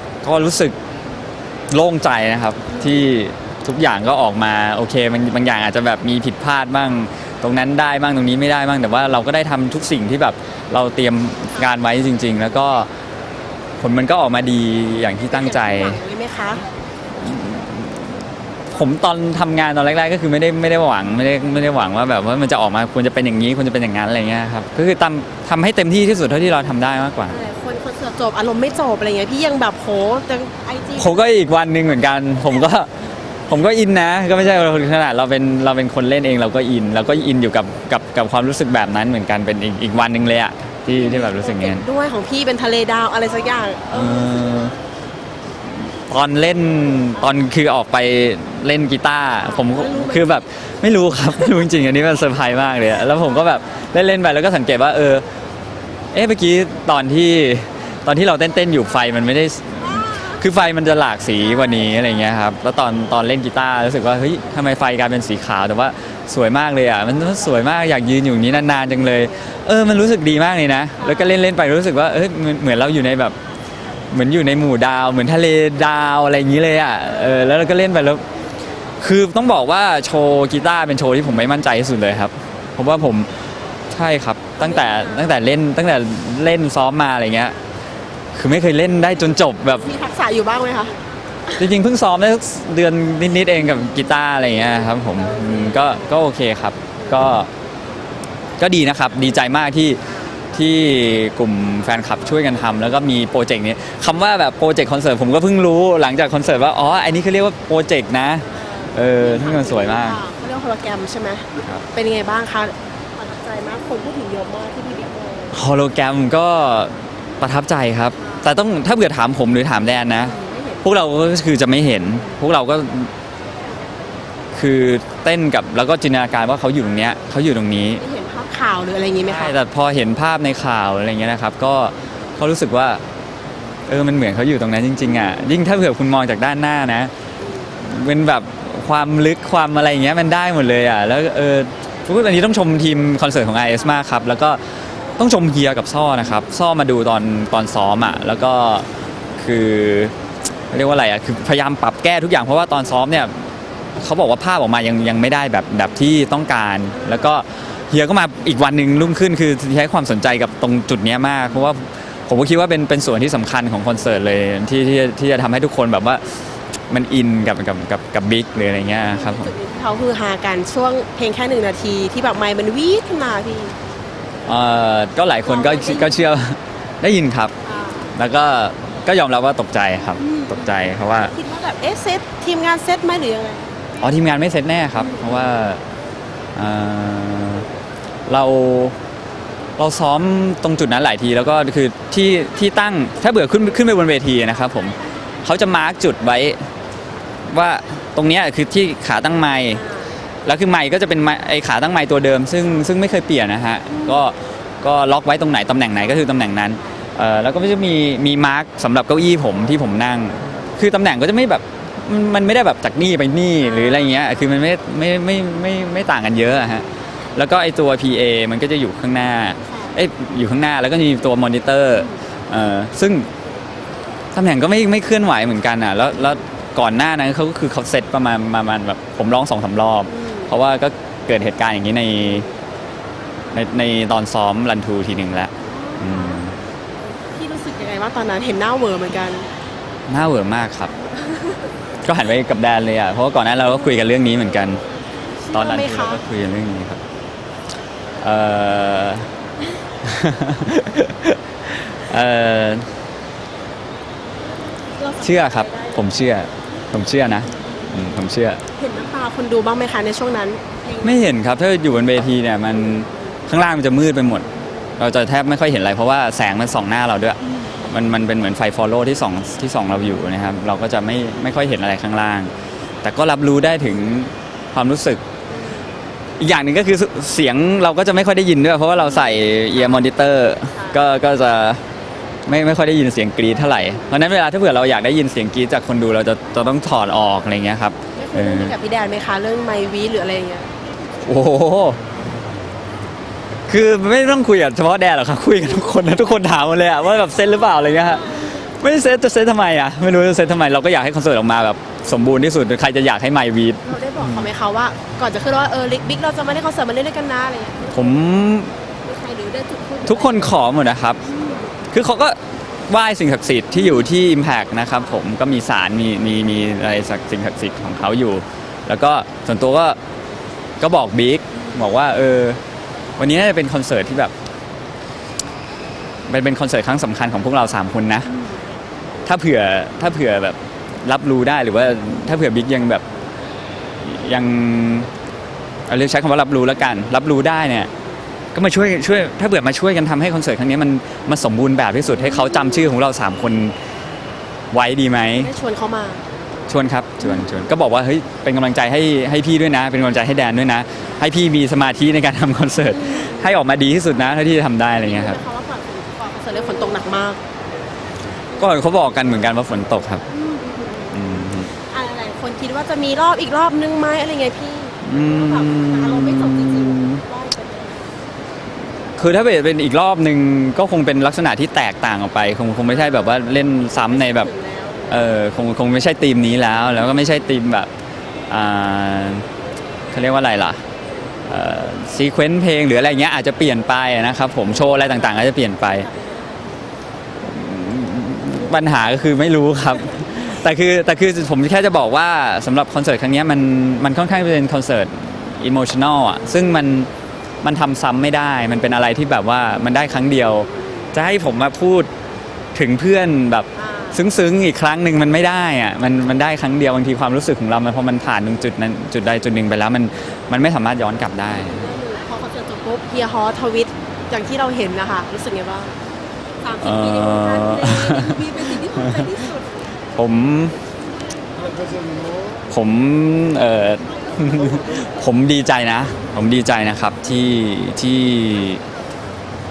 ก็รู้สึกโล่งใจนะครับที่ทุกอย่างก็ออกมาโอเคบางบางอย่างอาจจะแบบมีผิดพลาดบ้าง ตรงนั้นได้บ้างตรงนี้ไม่ได้บ้างแต่ว่าเราก็ได้ทำทุกสิ่งที่แบบเราเตรียมการไว้จริง ๆ แล้วก็ผลมันก็ออกมาดีอย่างที่ตั้งใจหวังไว้ไหมคะ ผมตอนทำงานตอนแรกๆก็คือไม่ได้ไม่ได้หวังไม่ได้ไม่ได้หวังว่าแบบว่ามันจะออกมาควรจะเป็นอย่างนี้ควรจะเป็นอย่างนั้นอะไรเงี้ยครับก็คือทำทำให้เต็มที่ที่สุดเท่าที่เราทำได้มากกว่าหลายคนคอนเสิร์ตจบอารมณ์ไม่จบอะไรเงี้ยพี่ยังแบบโหยังไอจีผมก็อีกวันหนึ่งเหมือนกัน ผมก็ผมก็อินนะก็ไม่ใช่ขนาดเราเป็นเราเป็นคนเล่นเองเราก็อินเราก็อินอยู่กับกับกับความรู้สึกแบบนั้นเหมือนกันเป็นอีกอีกวันหนึ่งเลยอะที่ที่แบบรู้สึกอย่างนั้นด้วยของพี่เป็นทะเลดาวอะไรสักอย่างเอเอออ ตอนเล่นตอนคือออกไปเล่นกีตาร์ผมคือแบบไม่รู้ครับ ไม่รู้จริงๆอันนี้มันเซอร์ไพรส์มากเลยอะแล้วผมก็แบบเล่นเล่นๆไปแล้วก็สังเกตว่าเออ เอ๊ะเมื่อกี้ตอนที่ตอนที่เราเต้นเต้นๆอยู่ไฟมันไม่ได้ คือไฟมันจะหลากสีกว่านี้อะไรเงี้ยครับ แล้วตอนตอนเล่นกีตาร์รู้สึกว่าเฮ้ยทำไมไฟกลายเป็นสีขาวแต่ว่าสวยมากเลยอะมันสวยมากอยากยืนอยู่อย่างนี้นานๆจังเลย เออมันรู้สึกดีมากเลยนะ แล้วก็เล่นเล่นๆไปรู้สึกว่าเอ้ยเหมือนเหมือนเราอยู่ในแบบ เหมือนอยู่ในหมู่ดาว เหมือนทะเลดาวอะไรอย่างนี้เลยอะเออแล้วเราก็เล่นไปแล้ว คือต้องบอกว่าโชว์กีตาร์เป็นโชว์ที่ผมไม่มั่นใจที่สุดเลยครับเพราะว่าผมใช่ครับตั้งแต่ตั้งแต่เล่นตั้งแต่เล่นซ้อมมาอะไรเงี้ย คือไม่เคยเล่นได้จนจบแบบมีทักษะอยู่บ้างไหมคะจริงๆเพิ่งซ้อมได้สักเดือนนิดๆเองกับกีตาร์อะไรอย่างเงี้ยครับผมอืมก็ก็โอเคครับ ก็ก็ดีนะครับ ดีใจมากที่ ที่กลุ่มแฟนคลับช่วยกันทำแล้วก็มีโปรเจกต์นี้คำว่าแบบโปรเจกต์คอนเสิร์ตผมก็เพิ่งรู้หลังจากคอนเสิร์ตว่าอ๋ออันนี้เขาเรียกว่าโปรเจกต์นะเออที่มันสวยมาก เขาเรียกว่าโฮโลแกรมใช่ไหมครับ เป็นยังไงบ้างคะประทับใจมากคนพูดถึงเยอะมากที่พี่บิ๊กเลยฮอลโลแกรมก็ประทับใจครับ แต่ต้องถ้าเผื่อถามผมหรือถามแดนนะ ไม่เห็นพวกเราก็คือจะไม่เห็น พวกเราก็ คือเต้นกับแล้วก็จินตนาการว่าเขาอยู่ตรงเนี้ยเขาอยู่ตรงนี้ ไม่เห็นภาพ ข่าวหรืออะไรอย่างงี้ไหมใช่คะแต่พอเห็นภาพในข่าวอะไรเงี้ยนะครับ ก็เขารู้สึกว่าเออมันเหมือนเขาอยู่ตรงนั้นจริงๆอะยิ่งถ้าเผื่อคุณมองจากด้านหน้านะเป็นแบบความลึกความอะไรอย่างเงี้ยมันได้หมดเลยอะแล้วเออพูดอันนี้ต้องชมทีมคอนเสิร์ตของ IS มากครับ แล้วก็ต้องชมเฮียกับซ่อนะครับ ซ่อมาดูตอนตอนซ้อมอะแล้วก็คือเรียกว่าอะไรอะคือพยายามปรับแก้ทุกอย่างเพราะว่าตอนซ้อมเนี่ยเขาบอกว่าภาพออกมายังยังไม่ได้แบบแบบที่ต้องการ แล้วก็ เฮียก็มาอีกวันหนึ่งรุ่งขึ้นคือใช้ความสนใจกับตรงจุดเนี้ยมาก เพราะว่าผมก็คิดว่าเป็นเป็นส่วนที่สำคัญของคอนเสิร์ตเลยที่ที่ที่จะทำให้ทุกคนแบบว่ามันอินกับกับกับกับบิ๊กหรืออะไรเงี้ยครับผม จุดนี้ที่เขาคือฮากันช่วงเพลงแค่หนึ่งนาทีที่แบบไมค์มันวีดขึ้นมาพี่ เอ่อก็หลายคนก็ก็เชื่อ ได้ยินครับ อ่าแล้วก็ก็ยอมรับว่าตกใจครับ ตกใจเพราะว่าคิดว่าแบบเอ๊ะเซตทีมงานเซตไหมหรือยังไงอ๋อทีมงานไม่เสร็จแน่ครับ เพราะว่าเอ่อ เราเราซ้อมตรงจุดนั้นหลายทีแล้วก็คือที่ที่ตั้งถ้าเบื่อขึ้นขึ้นไปบนเวทีนะครับผมเขาจะมาร์กจุดไว้ว่าตรงเนี้ยคือที่ขาตั้งไม้แล้วคือไม้ก็จะเป็นไมค์ไอขาตั้งไม้ตัวเดิม ซึ่งซึ่งไม่เคยเปลี่ยนนะฮะก็ก็ล็อกไว้ตรงไหนตำแหน่งไหนก็คือตำแหน่งนั้นเอ่อแล้วก็จะมีมีมาร์กสำหรับเก้าอี้ผมที่ผมนั่ง คือตำแหน่งก็จะไม่แบบมันมันไม่ได้แบบจากนี่ไปนี่หรืออะไรเงี้ยคือมันไม่ไม่ไม่ไม่ไม่ไม่ต่างกันเยอะอะฮะ แล้วก็ไอตัว PA มันก็จะอยู่ข้างหน้าเอ้ยอยู่ข้างหน้าแล้วก็มีตัวมอนิเตอร์เอ่อซึ่งตำแหน่งก็ไม่ไม่เคลื่อนไหวเหมือนกันอะแล้วแล้วก่อนหน้านั้นเขาก็คือเขาเซตประมาณประมาณแบบผมร้องสองสารอบ เพราะว่าก็เกิดเหตุการณ์อย่างนี้ในในในตอนซ้อมรันทูทีหนึ่งแล้วอืมพี่รู้สึกยังไงว่างตอนนั้นเห็นหน้าเวอร์เหมือนกัน น่าเวอร์มากครับ ก็หันไปกับแดนเลยอะเพราะว่าก่อนหน้าเราก็คุยกันเรื่องนี้เหมือนกัน ตอนนั้นเชื่อไหมคะเราก็คุยกันเรื่องนี้ครับ เออเออเชื่อครับผมเชื่อ ผมเชื่อนะอืมผมเชื่อ เห็นน้ำตาคนดูบ้างไหมคะในช่วงนั้นไม่เห็นครับถ้าอยู่บนเวทีเนี่ยมันข้างล่างมันจะมืดไปหมด เราจะแทบไม่ค่อยเห็นอะไร เพราะว่าแสงมันส่องหน้าเราด้วย มันมันเป็นเหมือนไฟฟอลโล่ที่ส่องที่ส่องเราอยู่นะครับ เราก็จะไม่ไม่ค่อยเห็นอะไรข้างล่าง แต่ก็รับรู้ได้ถึงความรู้สึก อีกอย่างหนึ่งก็คือเสียงเราก็จะไม่ค่อยได้ยินด้วย เพราะว่าเราใส่เอียร์มอนิเตอร์ก็ก็จะไม่ไม่ค่อยได้ยินเสียงกรีดเท่าไหร่เพราะฉะนั้นเวลาถ้าเผื่อเราอยากได้ยินเสียงกรีดจากคนดูเราจะจะต้องถอดออกอะไรเงี้ยครับได้คุยเรื่องนี้กับพี่แดนไหมคะเรื่องไมค์วีดหรืออะไรอย่างเงี้ยโอ้โหคือไม่ต้องคุยกับเฉพาะแดนหรอกครับคุยกับทุกคนนะทุกคนถามหมดเลยอะว่าแบบเซ็ตหรือเปล่าอะไรเงี้ยฮะไม่เซ็ตจะเซ็ตทำไมอะไม่รู้จะเซ็ตทำไมเราก็อยากให้คอนเสิร์ตออกมาแบบสมบูรณ์ที่สุดใครจะอยากให้ไมค์วีดเราได้ บอกเขาไหมคะว่า ก่อนจะขึ้นว่าเออบิ๊กเราจะมาเล่นคอนเสิร์ตมาเล่นด้วยกันนะอะไรอย่างเงี้ยผมมีใครหรือได้จุดพูดทุกคนขอหมดนะครับ คือเขาก็ไหว้สิ่งศักดิ์สิทธิ์ที่อยู่ที่ Impact นะครับผมก็มีสารมีมีมีอะไรศักดิ์สิ่งศักดิ์สิทธิ์ของเขาอยู่ แล้วก็ส่วนตัวก็ก็บอกบิ๊กบอกว่าเออวันนี้น่าจะเป็นคอนเสิร์ตที่แบบเป็นเป็นคอนเสิร์ตครั้งสำคัญของพวกเราสามคนนะ ถ้าเผื่อถ้าเผื่อแบบรับรู้ได้หรือว่าถ้าเผื่อบิ๊กยังแบบ ยังเอาเรียกใช้คำว่ารับรู้แล้วกัน รับรู้ได้เนี่ยก็มาช่วยช่วยถ้าเผื่อมาช่วยกันทำให้คอนเสิร์ตครั้งนี้มันมันสมบูรณ์แบบที่สุดให้เขาจำชื่อของเราสามคนไว้ดีไหม ได้ชวนเขามา ชวนครับชวนชวนก็บอกว่าเฮ้ยเป็นกำลังใจให้ให้พี่ด้วยนะ เป็นกำลังใจให้แดนด้วยนะ ให้พี่มีสมาธิในการทำคอนเสิร์ตให้ออกมาดีที่สุดนะเท่าที่จะทำได้อะไรเงี้ยครับเขาว่าก่อนก่อนคอนเสิร์ตเล่นฝนตกหนักมาก ก็เขาบอกกันเหมือนกันว่าฝนตกครับอืมอะไร คนคิดว่าจะมีรอบอีกรอบนึงไหมอะไรเงี้ยพี่อืม แบบแต่เราไม่จบจริงๆรอบเป็นคือถ้าเป็นอีกรอบหนึ่งก็คงเป็นลักษณะที่แตกต่างออกไป คงคงไม่ใช่แบบว่าเล่นซ้ำในแบบ ถึงแล้ว เออคงคงไม่ใช่ธีมนี้แล้ว แล้วก็ไม่ใช่ธีมแบบอ่าเขาเรียกว่าอะไรล่ะซีเควนต์เพลงหรืออะไรเงี้ยอาจจะเปลี่ยนไปนะครับผมโชว์อะไรต่างๆอาจจะเปลี่ยนไป ปัญหาก็คือไม่รู้ครับ แต่คือแต่คือผมแค่จะบอกว่าสำหรับคอนเสิร์ตครั้งเนี้ยมันมันค่อนข้างเป็นคอนเสิร์ตอิโมชัน a ลอะซึ่งมันมันทำซ้ำไม่ได้ มันเป็นอะไรที่แบบว่ามันได้ครั้งเดียว จะให้ผมมาพูดถึงเพื่อนแบบอ่าซึ้งๆอีกครั้งหนึ่งมันไม่ได้อะมันมันได้ครั้งเดียวบางทีความรู้สึกของเรามันพอมันผ่านตรงจุดนั้นจุดใดจุดหนึ่งไปแล้วมันมันไม่สามารถย้อนกลับได้ พอคอนเสิร์ตจบปุ๊บเฮียฮอทวิตอย่างที่เราเห็นนะคะ รู้สึกไงบ้างสามสิบปีในวงการเพลงมีเป็นสิ่งที่ภูมิใจที่สุด ผมผมเออผมดีใจนะ ผมดีใจนะครับที่ที่